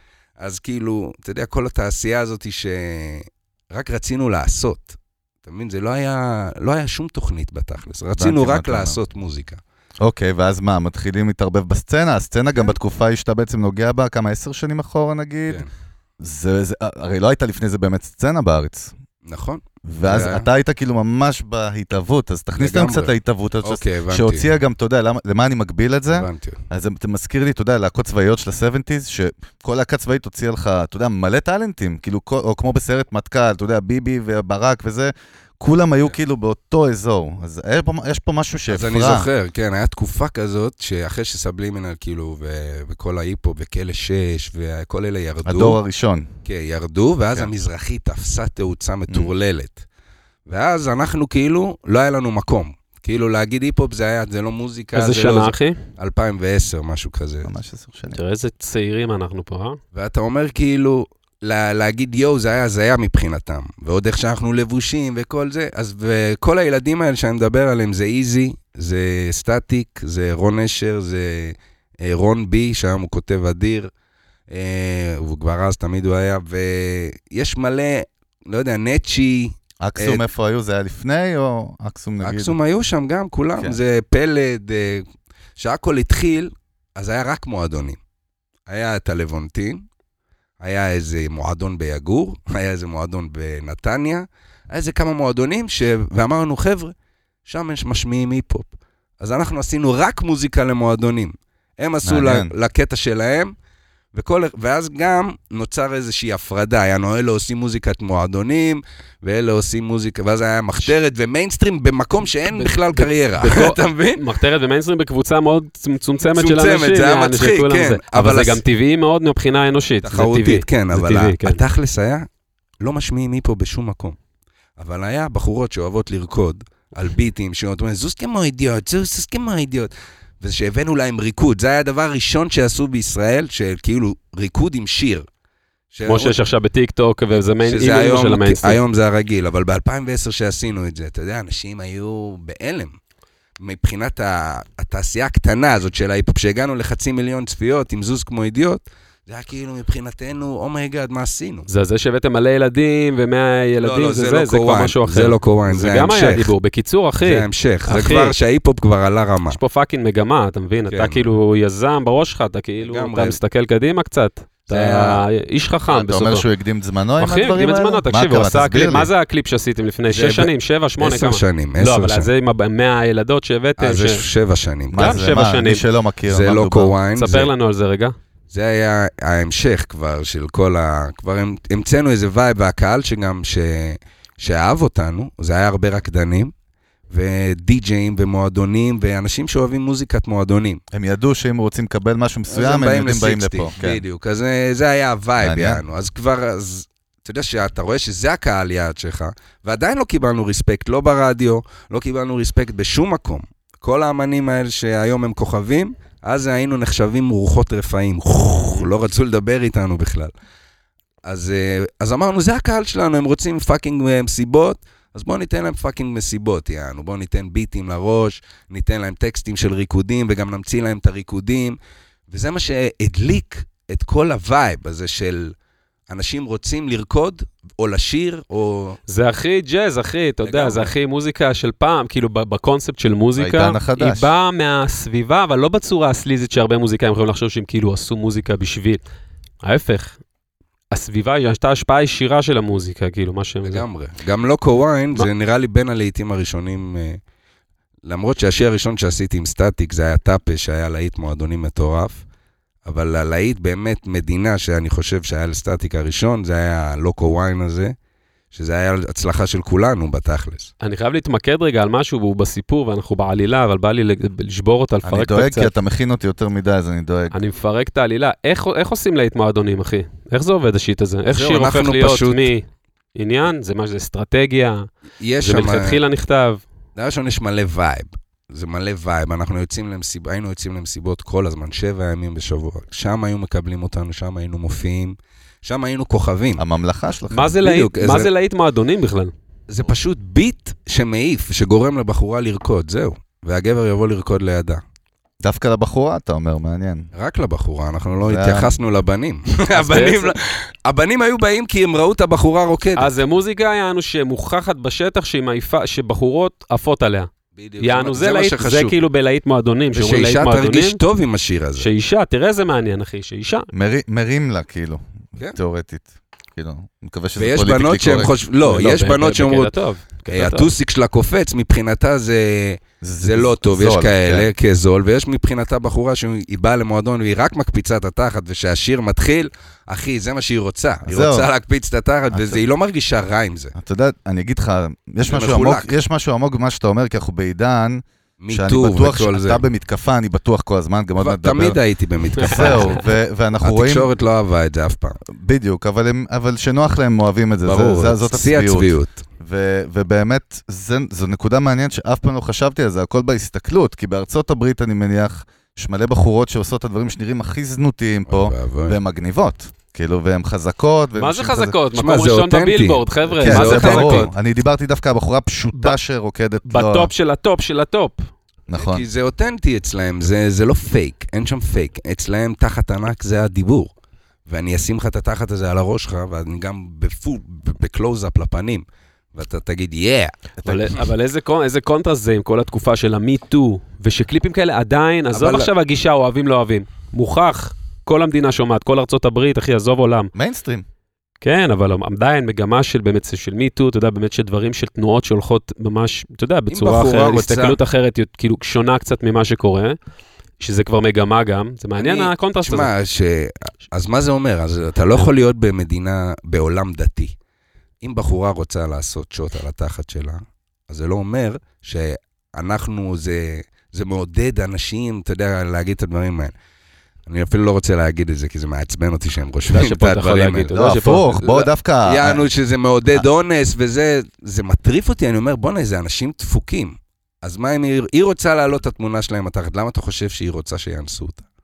אז כאילו, אתה יודע, כל התעשייה הזאת היא שרק רצינו לעשות. אתה מבין? זה לא היה, לא היה שום תוכנית בתכלס, רצינו הבנתי מה רק אתה אומר. לעשות מוזיקה. אוקיי, ואז מה, מתחילים להתערבב בסצנה? הסצנה גם בתקופה ההיא שאתה בעצם נוגע בה, כמה, עשר שנים אחורה נגיד? כן. זה, זה, הרי לא הייתה לפני זה באמת סצנה בארץ. נכון? ואז זה היה- אתה היית כאילו ממש בהתהוות, אז תכניס לנו לגמרי. קצת להתהוות הזאת, אוקיי, הבנתי. שהוציאה גם, אתה יודע, למה- למה אני מגביל את זה? הבנתי. אז זה זה מזכיר לי, אתה יודע, להקות צבאיות של ה-70's, שכל להקה צבאית הוציאה לך, אתה יודע, מלא טאלנטים, כאילו, כל- או כמו בסרט מטכ"ל, אתה יודע, ביבי וברק וזה, כולם היו כאילו באותו אזור. אז היה פה- יש פה משהו שהפרע. כן. אז אני זוכר, כן, היה תקופה כזאת, שאחרי שסבלימינל, כאילו, ו- וכל ההיפו, וכלא 6, וכל אלה ירדו. הדור הראשון. כן, ירדו, ואז כן. Mm. המזרחי תפסה תאוצה מטורללת. ואז אנחנו כאילו, לא היה לנו מקום. כאילו, להגיד היפ-הופ זה היה, זה לא מוזיקה, איזה זה לא... שנה, זה- אחי? 2010, משהו כזה. ממש עשר שנים. תראה איזה צעירים אנחנו פה, אה? ואתה אומר כאילו, לה, להגיד יואו, זה היה הזיה מבחינתם. ועוד איך שאנחנו לבושים וכל זה, אז וכל הילדים האלה שאני מדבר עליהם זה איזי, זה סטטיק, זה רון אשר, זה אה, רון בי, שהיום הוא כותב אדיר, אה, הוא כבר אז תמיד הוא היה, ויש מלא, לא יודע, נצ'י, אקסום, אה, איפה היו? זה היה לפני, או אקסום נגיד? אקסום היו שם גם, כולם, כן. כן. זה פלד, אה, כשהכל התחיל, אז היה רק מועדונים. היה את הלוונטין, היה איזה מועדון ביגור, היה איזה מועדון בנתניה, היה איזה כמה מועדונים, ש... ואמרנו, חבר'ה, שם יש משמיעים היפ-הופ. אז אנחנו עשינו רק מוזיקה למועדונים. הם עשו ל- מעניין. לקטע שלהם, וכל, ואז גם נוצר איזושהי הפרדה, היינו אלה עושים מוזיקת מועדונים, ואלה עושים מוזיקה, ואז היה מחתרת ומיינסטרים במקום שאין ב- בכלל ב- קריירה, בכל- אתה מבין? מחתרת ומיינסטרים בקבוצה מאוד מצומצמת של מצומצמת, אנשים. זה היה יעני, מצחיק, שכולם כן, זה. אבל אבל זה הס- גם טבעי מאוד מבחינה אנושית, זה טבעי. תחרותית, כן, זה אבל טבעי, ה- כן. התכלס היה, לא משמיעים היפו בשום מקום. אבל היה בחורות שאוהבות לרקוד על ביטים, שאומרות, זוז כמו אידיוט, זוז זוז כמו אידיוט. ושהבאנו להם ריקוד, זה היה הדבר הראשון שעשו בישראל, של כאילו ריקוד עם שיר. כמו שיש עכשיו בטיק טוק, וזה מיין שזה אימא היום, של המיינסטרים. היום זה הרגיל, אבל ב-2010 שעשינו את זה, אתה יודע, אנשים היו בהלם. מבחינת ה- התעשייה הקטנה הזאת של ההיפ-הופ, שהגענו לחצי מיליון צפיות עם זוז כמו אידיוט, זה היה כאילו מבחינתנו, אומייגאד, מה עשינו? זה זה שהבאתם מלא ילדים ומאה לא, ילדים, לא, זה זה זה, לא זה כבר קוואן, משהו אחר. זה לא קוואן, זה גם היה ההמשך. דיבור. בקיצור, אחי, זה ההמשך, זה אחי. כבר שההיפ-הופ כבר עלה רמה. יש פה פאקינג מגמה, אתה מבין? אתה כן. כאילו יזם בראש שלך, אתה כאילו, לגמרי. אתה מסתכל קדימה קצת. זה אתה היה- איש חכם אתה אומר בסופו. שהוא הקדים את זמנו עם אה, אחי, הדברים האלה? הקדים את זמנו, מה תקשיב, הוא קרה? עשה תסביר קליפ, לי. מה זה הקליפ שעשיתם לפני? זה שש ב- שנים, שבע, שמונה, עשר כמה? שנים, לא, עשר אבל שנים. זה עם המאה הילדות שהבאתם, אה, זה ש- שבע שנים. מה גם זה? שבע מה, שנים. מי שלא מכיר, זה מה לא מדובר? קוואן. זה- ספר לנו על זה רגע. זה היה ההמשך כבר של כל ה... כבר המ- המצאנו איזה וייב, והקהל שגם, ש... שאהב אותנו, זה היה הרבה רקדנים, ודי-ג'אים ומועדונים, ואנשים שאוהבים מוזיקת מועדונים. הם ידעו שאם רוצים לקבל משהו אז מסוים, הם יודעים באים לפה. כן. בדיוק. אז אה, זה היה הווייב, מעניין. יענו. אז כבר, אז... אתה יודע שאתה רואה שזה הקהל יעד שלך, ועדיין לא קיבלנו ריספקט, לא ברדיו, לא קיבלנו ריספקט בשום מקום. כל האמנים האלה שהיום הם כוכבים, אז היינו נחשבים רוחות רפאים. לא רצו לדבר איתנו בכלל. אז, אה, אז אמרנו, זה הקהל שלנו, הם רוצים פאקינג אה, מסיבות, אז בואו ניתן להם פאקינג מסיבות, יענו. בואו ניתן ביטים לראש, ניתן להם טקסטים של ריקודים, וגם נמציא להם את הריקודים. וזה מה שהדליק את כל הווייב הזה של אנשים רוצים לרקוד, או לשיר, או... זה הכי ג'אז, אחי, אתה יודע, לגמרי. זה הכי מוזיקה של פעם, כאילו ב- בקונספט של מוזיקה. בעידן החדש. היא באה מהסביבה, אבל לא בצורה הסליזית שהרבה מוזיקאים יכולים לחשוב שהם כאילו עשו מוזיקה בשביל. ההפך, הסביבה היא- הייתה השפעה ישירה של המוזיקה, כאילו, מה שהם... לגמרי. גם לוקו וויין, מה? זה נראה לי בין הלהיטים הראשונים, אה, למרות שהשיר הראשון שעשיתי עם סטטיק זה היה טאפה, שהיה להיט מועדונים מטורף, אבל הלהיט באמת מדינה שאני חושב שהיה לסטטיק הראשון, זה היה הלוקו וויין הזה, שזה היה הצלחה של כולנו בתכלס. אני חייב להתמקד רגע על משהו, והוא בסיפור, ואנחנו בעלילה, אבל בא לי לג- לשבור אותה, לפרק אני אותה דואג קצת. כי אתה מכין אותי יותר מדי, אז אני דואג. אני מפרק את העלילה. איך, איך עושים להיט מועדונים, אחי? איך זה עובד, השיט הזה? איך זהו, שיר אנחנו הופך להיות פשוט- מעניין, זה מה שזה אסטרטגיה, יש זה שם... אה, מלכתחילה נכתב. דבר ראשון, יש מלא וייב. זה מלא וייב, אנחנו יוצאים למסיבות, היינו יוצאים למסיבות כל הזמן, שבע ימים בשבוע. שם היו מקבלים אותנו, שם היינו מופיעים, שם היינו כוכבים. הממלכה שלכם. מה זה בדיוק, להיט- מה איזה- זה להיט מועדונים בכלל? זה פשוט ביט שמעיף, שגורם לבחורה לרקוד, זהו. והגבר יבוא לרקוד לידה. דווקא לבחורה, אתה אומר, מעניין. רק לבחורה, אנחנו לא זה- התייחסנו לבנים. הבנים, בעצם- לא- הבנים היו באים כי הם ראו את הבחורה רוקדת. אז זה מוזיקה, יענו, שמוכחת בשטח, שהיא מעיפה, שבחורות עפות עליה. בדיוק, יענו, מה- זה מה להיט, זה שחשוב. כאילו בלהיט מועדונים, שאומרים להיט ושאישה מועדונים. תרגיש טוב עם השיר הזה. שאישה, תראה איזה מעניין, אחי, שאישה. מרי- מרים לה, כאילו, כן. תיאורטית. כאילו, אני מקווה שזה ויש פוליטיקלי בנות שהן קורקט. חושבות, לא, יש ב- ב- בנות שאומרות, בקטע טוב, "אה, בקטע טוב. הטוסיק שלה קופץ, מבחינתה זה זה לא טוב, יש זול, כן? כאלה כזול, ויש מבחינתה בחורה שהיא באה למועדון והיא רק מקפיצה את התחת, ושהשיר מתחיל, אחי, זה מה שהיא רוצה. היא זהו. רוצה להקפיץ את התחת, אתה- והיא לא מרגישה רע עם זה. כן. אתה יודע, אני אגיד לך, יש זה משהו עמוק- מחולק. יש משהו עמוק במה שאתה אומר, כי אנחנו בעידן, שאני מיטו בטוח וכל זה. שאתה במתקפה, אני בטוח כל הזמן, גם עוד כבר מעט נדבר. תמיד הייתי במתקפה. זהו, ו- ואנחנו רואים, התקשורת לא אהבה את זה אף פעם. בדיוק, אבל הם- אבל שנוח להם אוהבים את זה, זה- זה- ברור, זאת שיא הצביעות. הצביעות. ו- ובאמת, זה, זו נקודה מעניינת שאף פעם לא חשבתי על זה, הכל בהסתכלות, כי בארצות הברית, אני מניח, יש מלא בחורות שעושות את הדברים שנראים הכי זנותיים פה, אוי ואבוי. והן מגניבות. כאילו, והן חזקות. והן מה זה נשים חזק- חזקות? שמע, מקום זה ראשון אותנטי. בבילבורד, חבר'ה, כן, מה זה זה ברור. חזקות? אני דיברתי דווקא על בחורה פשוטה שרוקדת. לא- בטופ של הטופ של הטופ. נכון. כי זה אותנטי אצלהם, זה, זה לא פייק, אין שם פייק. אצלהם תחת ענק זה הדיבור. ואני אשים לך את התחת הזה על הראש שלך, ואני גם בפול, בקלוז-אפ לפנים. ואתה תגיד, יאה. אבל- אבל איזה קונ- איזה קונטרסט זה עם כל התקופה של המי-טו, ושקליפים כאלה עדיין, עזוב אבל- עכשיו הגישה אוהבים לא אוהבים. מוכח, כל המדינה שומעת, כל ארצות הברית, אחי, עזוב עולם. מיינסטרים. כן, אבל עדיין מגמה של באמת של מיטו, אתה יודע, באמת של דברים, של תנועות שהולכות ממש, אתה יודע, בצורה בחורה אחרת, רוצה- הסתכלות אחרת, כאילו שונה קצת ממה שקורה, שזה כבר מגמה גם, זה מעניין אני- הקונטרסט הזה. תשמע, ש... אז מה זה אומר? אז אתה לא יכול להיות במדינה, בעולם דתי. אם בחורה רוצה לעשות שוט על התחת שלה, אז זה לא אומר שאנחנו, זה, זה מעודד אנשים, אתה יודע, להגיד את הדברים האלה. אני אפילו לא רוצה להגיד את זה, כי זה מעצבן אותי שהם אתה רושמים יודע את שפה אתה יכול הדברים האלה. להגיד, אתה לא, אה, יודע שפה... הפוך, בואו לא. דווקא... יענו שזה מעודד אונס וזה, זה מטריף אותי, אני אומר, בואנה, זה אנשים דפוקים. אז מה אם היא, היא רוצה להעלות את התמונה שלהם מתחת, למה אתה חושב שהיא רוצה שיאנסו אותה?